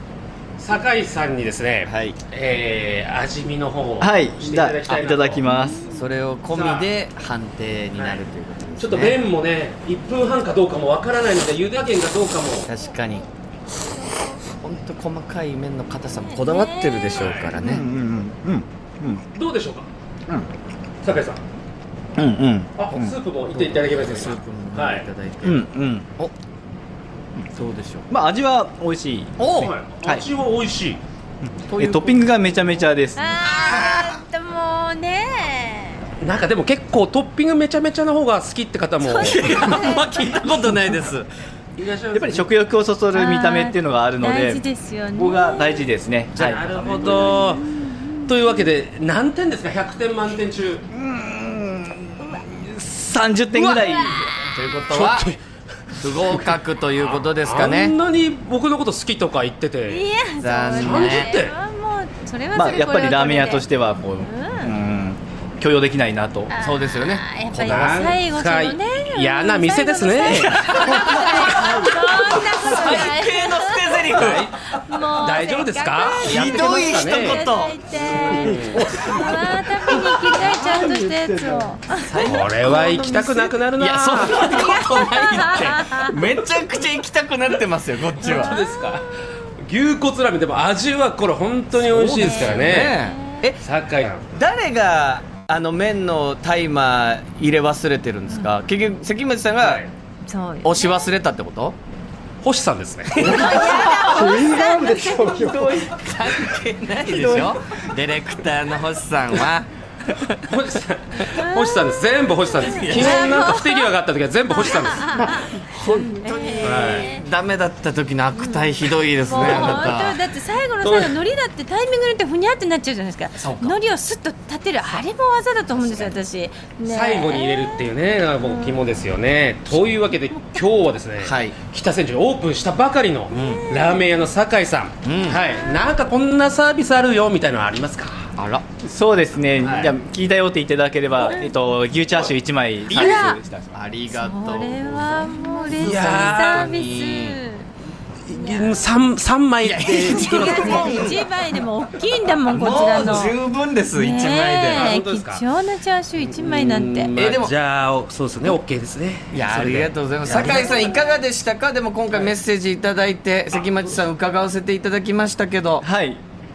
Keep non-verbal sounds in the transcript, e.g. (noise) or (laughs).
酒井さんにですね、はいえー味見の方をはいしていじたゃあだきたいいなとただきますそれを込みで判定になるということです、ねちょっ (laughs) と麺もね、1分半かどうかもわからないので、茹で加減がどうかも。確かに本当細かい麺の硬さもこだわってるでしょうからね、うんうんうんどうでしょうか。うん酒井さん。うんうんあ、スープもいっていただけますスかープもは飲んでいた。だいいて、うんうんおどうでしょうまあ味は美味しいおはういはい味は美味しい。といえうトッピングがめちゃめちゃですあー、でもね。なんかでも結構トッピングめちゃめちゃの方が好きって方も。あんま聞いたことないですやっやっぱり食欲をそそる見た目っていうのがあるの大で事ですよね。ここが大事ですねはいなるほど。というわけで、何点ですか、100点満点中。 30点ぐらいということは不合格ということですかあんねなに僕のこと好きとか言ってて。いや、残そ念れはもう、それはまそあれ。やっぱりラーメン屋としててはこう、うん許容できないなとあー (laughs) そうですよねやっぱり最後そのね。嫌な店ですね。そんなことない。捨て台詞もう大丈夫ですかやってますかねひどい一言あために切り替えちゃんとしたやつをこれは行きたくなくなるな。いやそんなことないって (laughs) めちゃくちゃ行きたくなってますよこっち本当はですか牛骨ラーメンでも味はこれ本当に美味しいですからねええ酒井さん誰があの麺のタイマー入れ忘れてるんですか結局関町さんがはいそうよ押し忘れたってこと星さんですね関係ないでしょディレクターの星さんは星さん星さんです全部星さんです昨日なんか不手際があった時は全部星さんです本当にダメだった時の悪態ひどいですねもう本あ当だって最後の最後海苔だってタイミングによってふにゃってなっちゃうじゃないですかそうか海苔をスッと立てるあれも技だと思うんですよ私ねえ最後に入れるっていうね僕肝ですよねというわけで今日はですね、はい北千住にオープンしたばかりのラーメン屋の酒井さん、うんはいなんかこんなサービスあるよみたいなのありますかなたあらそうですね、はいじゃあ聞いたよって言っていただければ、えっと、牛チャーシュー1枚サービスでしたありがとうこれはもう嬉しいいやサーービス三三枚で違う違う1枚でも大きいんだもんこちらのもう十分です一枚ねえ本当ですか貴重なチャーシュー1枚なんてまあえでもじゃあそうですね OK ですねでいやそあれでりがとうございます酒井さんいかがでしたかでも今回メッセージいただいて関町さん伺わせていただきましたけどはい